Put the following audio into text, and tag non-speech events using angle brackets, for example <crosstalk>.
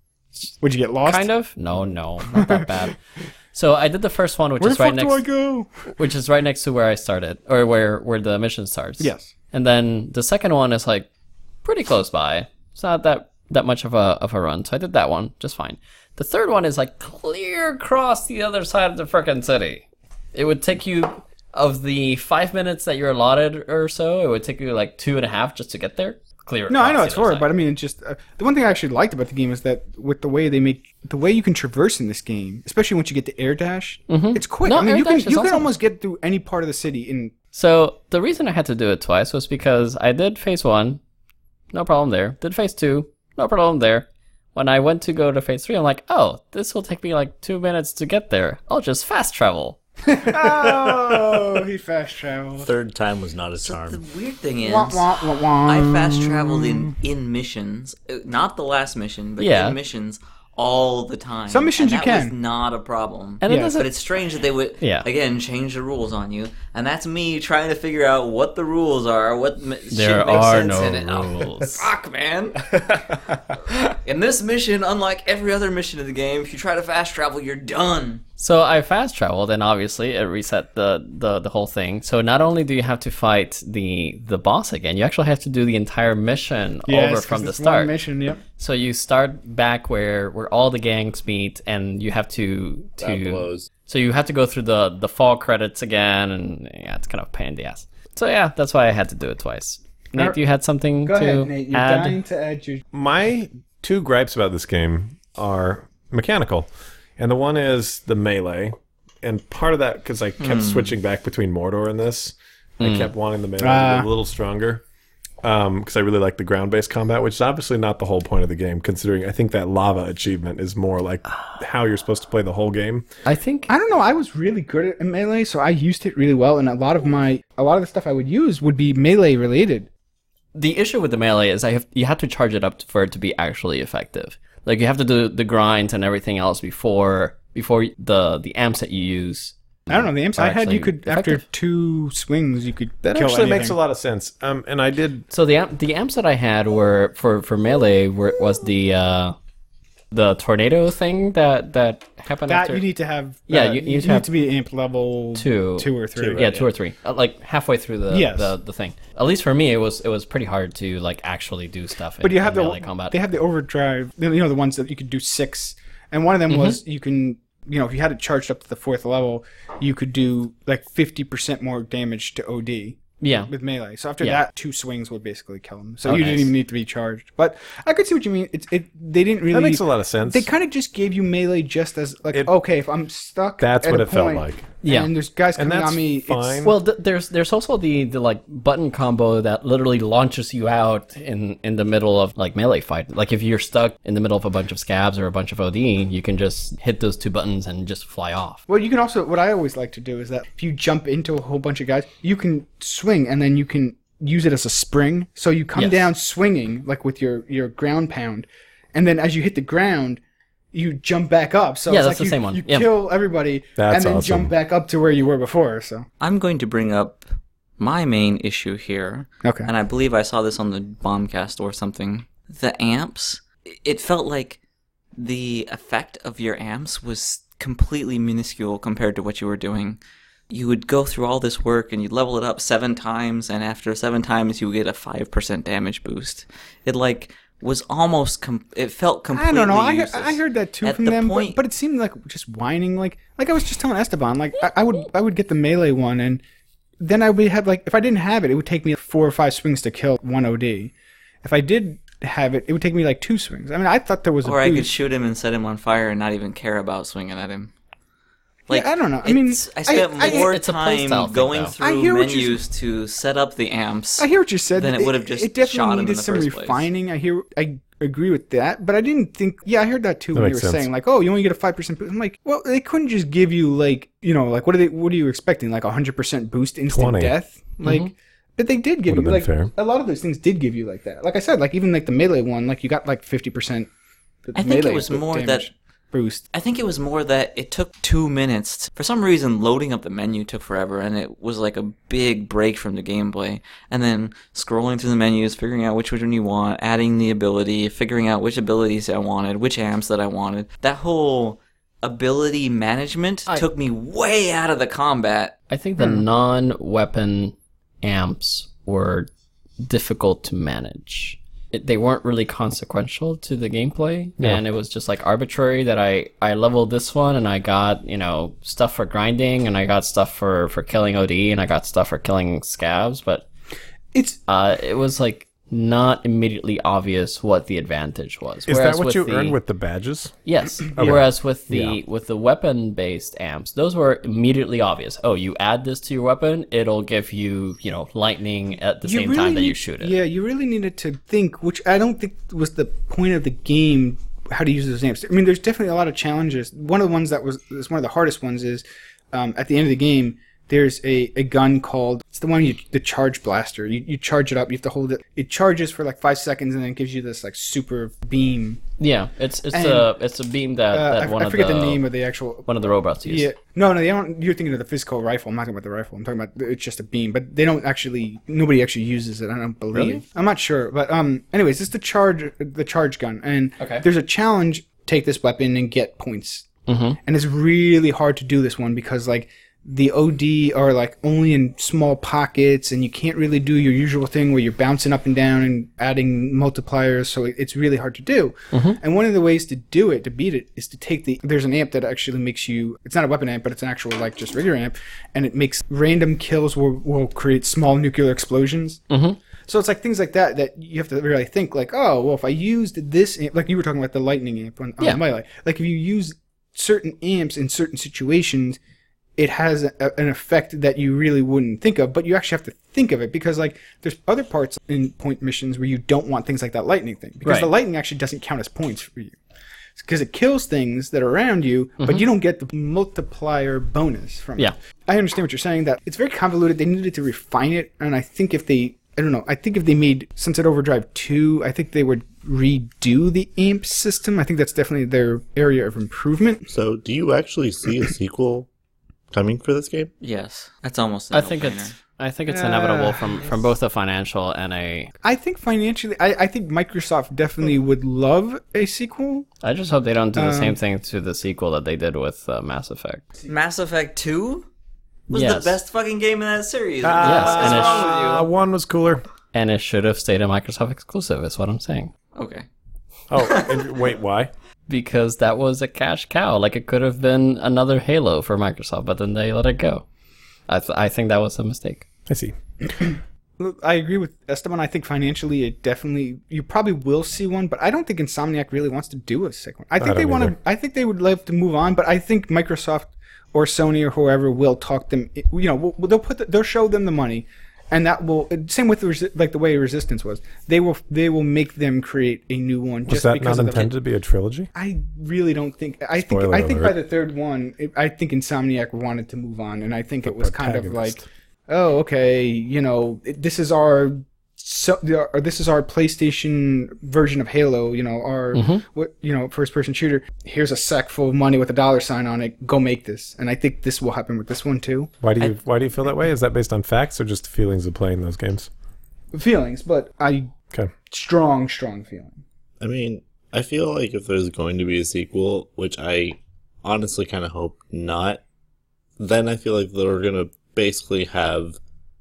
Would you get lost? Kind of. No, no, not that bad. So I did the first one, which Where the is right fuck do I next, go? which is right next to where I started, or where where the mission starts. Yes. And then the second one is like pretty close by. It's not that that much of a of a run. So I did that one just fine. The third one is like clear across the other side of the frickin' city. It would take you of the five minutes that you're allotted or so. It would take you like two and a half just to get there. Clear. No, I know across it's the other horrid, side. but I mean, it's just uh, the one thing I actually liked about the game is that with the way they make the way you can traverse in this game, especially once you get to air dash, it's quick. Mm-hmm. No, I mean, air you can dash is you can awesome. almost get through any part of the city in. So the reason I had to do it twice was because I did phase one, no problem there. Did phase two, no problem there. When I went to go to phase three, I'm like, oh, this will take me like two minutes to get there. I'll just fast travel. <laughs> <laughs> Oh, he fast traveled. Third time was not a The charm. weird thing is, Wah, wah, wah, wah. I fast traveled in in missions, uh, not the last mission, but Yeah. in missions all the time. Some missions and you that was can. not a problem. And it Yeah. doesn't. but it's strange that they would Yeah. again change the rules on you, and that's me trying to figure out what the rules are, what m- there shit makes are sense no in it. Oh, <laughs> rules. <laughs> fuck, man! in this mission, unlike every other mission in the game, if you try to fast travel, you're done. so I fast traveled, and obviously it reset the, the the whole thing. So not only do you have to fight the the boss again, you actually have to do the entire mission Yes, over 'cause from the it's one start. mission, yep. So you start back where where all the gangs meet, and you have to to That blows. So you have to go through the the fall credits again, and yeah, it's kind of a pain in the ass. So yeah, that's why I had to do it twice. Nate, you had something to add. to add your. <laughs> My two gripes about this game are mechanical, and the one is the melee, and part of that because I kept switching back between Mordor and this, I kept wanting the melee to Ah. be a little stronger. Because I really like the ground-based combat, which is obviously not the whole point of the game. Considering I think that lava achievement is more like how you're supposed to play the whole game. I think I don't know. I was really good at melee, so I used it really well, and a lot of my a lot of the stuff I would use would be melee related. the issue with the melee is I have you have to charge it up for it to be actually effective. Like you have to do the grinds and everything else before before the the amps that you use. I don't know the amps I Are had. You actually could after effective. two swings, you could That kill actually makes anything. a lot of sense. Um, and I did So the amp, the amps that I had were for for melee were, was the uh, the tornado thing that that happened That after you need to have. Yeah, you- you need need to to, have be amp level two- two or three. yeah two or three Uh, like halfway through the, Yes. the the thing. At least for me, it was it was pretty hard to like actually do stuff. But you have the melee combat. they have the overdrive. You know the ones that you could do six, and one of them was Mm-hmm. you can you know if you had it charged up to the fourth level, you could do like fifty percent more damage to OD. Yeah. with melee. So after Yeah. that, two swings would basically kill him. So Oh, you didn't nice. even need to be charged. But I could see what you mean. It's it. They didn't really. That makes a lot of sense. They kind of just gave you melee just as like It- okay, if I'm stuck. That's at what a it felt point, like. Yeah. and there's guys and coming that's on me. fine. Well, th- there's there's also the, the like button combo that literally launches you out in in the middle of like melee fight. Like if you're stuck in the middle of a bunch of scabs or a bunch of OD, you can just hit those two buttons and just fly off. Well, you can also. What I always like to do is that if you jump into a whole bunch of guys, you can swing and then you can use it as a spring. So you come Yes. down swinging, like with your your ground pound, and then as you hit the ground, you jump back up. So Yeah, it's that's like the you, same one. You Yeah. kill everybody That's and then awesome. jump back up to where you were before. So I'm going to bring up my main issue here. Okay. And I believe I saw this on the bombcast or something. The amps, i- it felt like the effect of your amps was completely minuscule compared to what you were doing. You would go through all this work and you'd level it up seven times, and after seven times, you would get a 5% damage boost. It, like, was almost, com- it I felt completely. don't know. I, hear- useless. I heard that too At from the them, point- but, but it seemed like just whining. Like like I was just telling Esteban, like I, I would I would get the melee one, and then I would have like if I didn't have it, it would take me four or five swings to kill one OD. If I did have it, it would take me like two swings. I mean, I thought there was a Or I could boost. shoot him and set him on fire and not even care about swinging at him. Like I don't know. I mean, it's- I I- spent I- more It's a playstyle time thing, going though. through I hear what you- menus to set up the amps. I hear what you said. Then it would've just it definitely shot him in needed the some first place. refining. I hear I agree with that, but I didn't think. Yeah, I heard that too when you were makes sense. saying like, oh, you only get a five percent. boost. I'm like, well, they couldn't just give you like you know like what are they what are you expecting like a hundred percent boost instant 20. death Mm-hmm. like. But they did give you Would've been like fair. a lot of those things did give you like that. Like I said, like even like the melee one, like you got like fifty percent. I think it was more that- boost. I think it was more that it took two minutes. For some reason, loading up the menu took forever, and it was like a big break from the gameplay. And then scrolling through the menus, figuring out which one you want, adding the ability, figuring out which abilities I wanted, which amps that I wanted. That whole ability management took me way out of the combat. I think the Hmm. non-weapon amps were difficult to manage. It, they weren't really consequential to the gameplay, and it was just like arbitrary that I I leveled this one and I got you know stuff for grinding and I got stuff for for killing OD and I got stuff for killing scabs, but It's uh, it was like not immediately obvious what the advantage was. Is that Whereas what you the- earn with the badges? <clears throat> Yes. Whereas with the with the weapon based amps, those were immediately obvious. Oh, you add this to your weapon, it'll give you you know lightning at the same time that you need- shoot it. Yeah, you really needed to think, which I don't think was the point of the game. How to use those amps. I mean, there's definitely a lot of challenges. One of the ones that was is one of the hardest ones is um, at the end of the game. There's a, a gun called it's the one you the charge blaster. You, you charge it up. You have to hold it. It charges for like five seconds and then it gives you this like super beam. Yeah, it's it's a it's a beam that, Uh, that I, one I of forget the, the, name of the actual. one of the robots used. Yeah, no, no, they don't. You're thinking of the physical rifle. I'm not talking about the rifle. I'm talking about it's just a beam, but they don't actually. Nobody actually uses it. I don't believe. I'm not sure, but um. Anyways, it's the charge, the charge gun, and Okay. there's a challenge. Take this weapon and get points. Mm-hmm. And it's really hard to do this one because like the OD are like only in small pockets, and you can't really do your usual thing where you're bouncing up and down and adding multipliers. So it- it's really hard to do. And one of the ways to do it, to beat it, is to take the. There's an amp that actually makes you. It's not a weapon amp, but it's an actual like just regular amp, and it makes random kills will will create small nuclear explosions. So it's like things like that that you have to really think like, oh, well, if I used this, amp, like you were talking about the lightning amp on, on Yeah. melee, like if you use certain amps in certain situations, it has a, an effect that you really wouldn't think of, but you actually have to think of it because like there's other parts in point missions where you don't want things like that lightning thing because Right. the lightning actually doesn't count as points for you because it kills things that are around you, but you don't get the multiplier bonus from Yeah. it. I understand what you're saying. That it's very convoluted. They needed to refine it, and I think if they, I don't know, I think if they made Sunset Overdrive two, I think they would redo the AMP system. I think that's definitely their area of improvement. So, do you actually see a sequel coming for this game? Yes, that's almost. I I think it's I think it's inevitable from Ah. from both a financial and a. I think financially, I, I think Microsoft definitely would love a sequel. I just hope they don't do the Um, same thing to the sequel that they did with uh, Mass Effect. Mass Effect Two was Yes. Ah. the best fucking game in that series. Ah. Yes, and it sh- Uh, one was cooler. and it should have stayed a Microsoft exclusive. Is what I'm saying. okay. Oh, and, <laughs> wait, why? because that was a cash cow. Like it could have been another Halo for Microsoft, but then they let it go. I th- I think that was a mistake. I see. I agree with Esteban. I think financially, it definitely you probably will see one, but I don't think Insomniac really wants to do a second one. I think don't they want either. to. I think they would love to move on, but I think Microsoft or Sony or whoever will talk them. You know, will- they'll put the, they'll show them the money, and that will same with the resi- like the way Resistance was. They will they will make them create a new one. Was just that because not of the- intended to be a trilogy? I really don't think. I Spoiler think. I think by alert. the third one, it, I think Insomniac wanted to move on, and I think it was kind of like, protagonist. oh, okay, you know, it- this is our. So or this is our PlayStation version of Halo, you know, our Mm-hmm. what you know first-person shooter. Here's a sack full of money with a dollar sign on it. Go make this, and I think this will happen with this one too. Why do you Why do you feel that way? Is that based on facts or just the feelings of playing those games? Feelings, but I Okay. strong, strong feeling. I mean, I feel like if there's going to be a sequel, which I honestly kind of hope not, then I feel like they're going to basically have